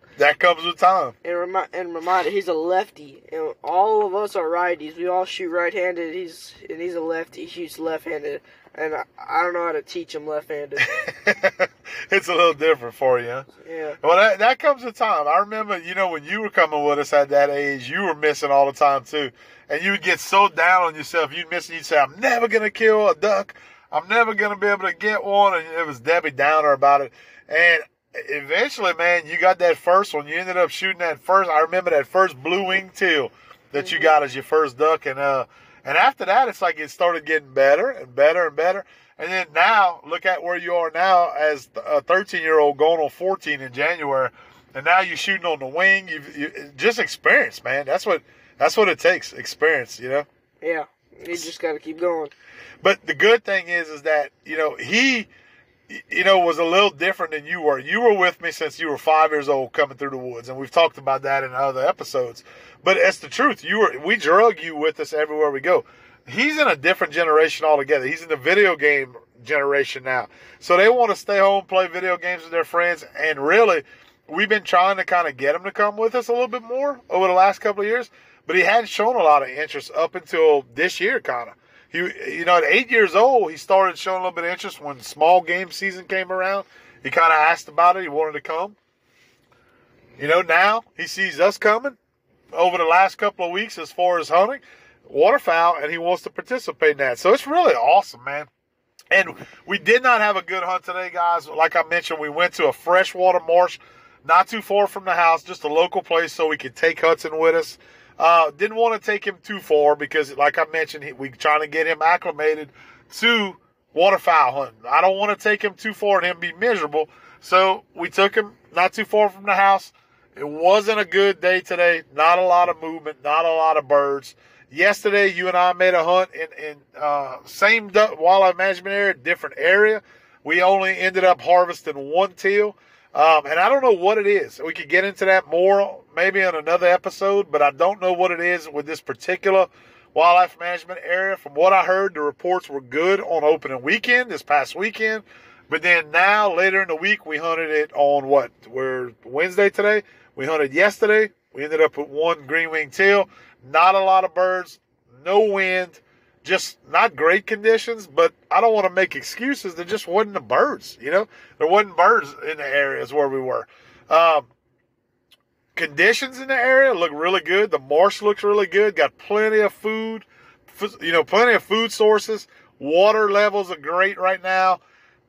That comes with time. And remind and reminder, he's a lefty, and all of us are righties. We all shoot right-handed. He's and he's a lefty. He shoots left-handed, and I, I don't know how to teach him left-handed. it's a little different for you. Yeah. Well, that that comes with time. I remember, you know, when you were coming with us at that age, you were missing all the time too, and you would get so down on yourself. You'd miss, and you'd say, "I'm never gonna kill a duck. I'm never gonna be able to get one," and it was Debbie Downer about it. And eventually, man, you got that first one. You ended up shooting that first. I remember that first blue wing teal that you mm-hmm. got as your first duck, and uh, and after that, it's like it started getting better and better and better. And then now, look at where you are now as a 13 year old going on 14 in January, and now you're shooting on the wing. You've you, just experience, man. That's what that's what it takes. Experience, you know. Yeah, you just got to keep going. But the good thing is, is that you know he you know, was a little different than you were. You were with me since you were five years old coming through the woods, and we've talked about that in other episodes. But it's the truth. You were we drug you with us everywhere we go. he's in a different generation altogether. He's in the video game generation now. So they want to stay home, play video games with their friends, and really, we've been trying to kind of get him to come with us a little bit more over the last couple of years, but he hadn't shown a lot of interest up until this year, kind of. He, you know, at eight years old, he started showing a little bit of interest when small game season came around. He kind of asked about it. He wanted to come. You know, now he sees us coming over the last couple of weeks as far as hunting waterfowl, and he wants to participate in that. So it's really awesome, man. And we did not have a good hunt today, guys. Like I mentioned, we went to a freshwater marsh, not too far from the house, just a local place so we could take Hudson with us. Uh, didn't want to take him too far because, like I mentioned, we trying to get him acclimated to waterfowl hunting. I don't want to take him too far and him be miserable. So we took him not too far from the house. It wasn't a good day today. Not a lot of movement, not a lot of birds. Yesterday, you and I made a hunt in, in uh, same wildlife management area, different area. We only ended up harvesting one teal. Um, and I don't know what it is. We could get into that more maybe in another episode, but I don't know what it is with this particular wildlife management area. From what I heard, the reports were good on opening weekend, this past weekend. But then now, later in the week, we hunted it on what? We're Wednesday today. We hunted yesterday. We ended up with one green winged teal. Not a lot of birds, no wind, just not great conditions, but I don't want to make excuses. There just wasn't the birds, you know? There wasn't birds in the areas where we were. Um, conditions in the area look really good. The marsh looks really good. Got plenty of food, you know, plenty of food sources. Water levels are great right now.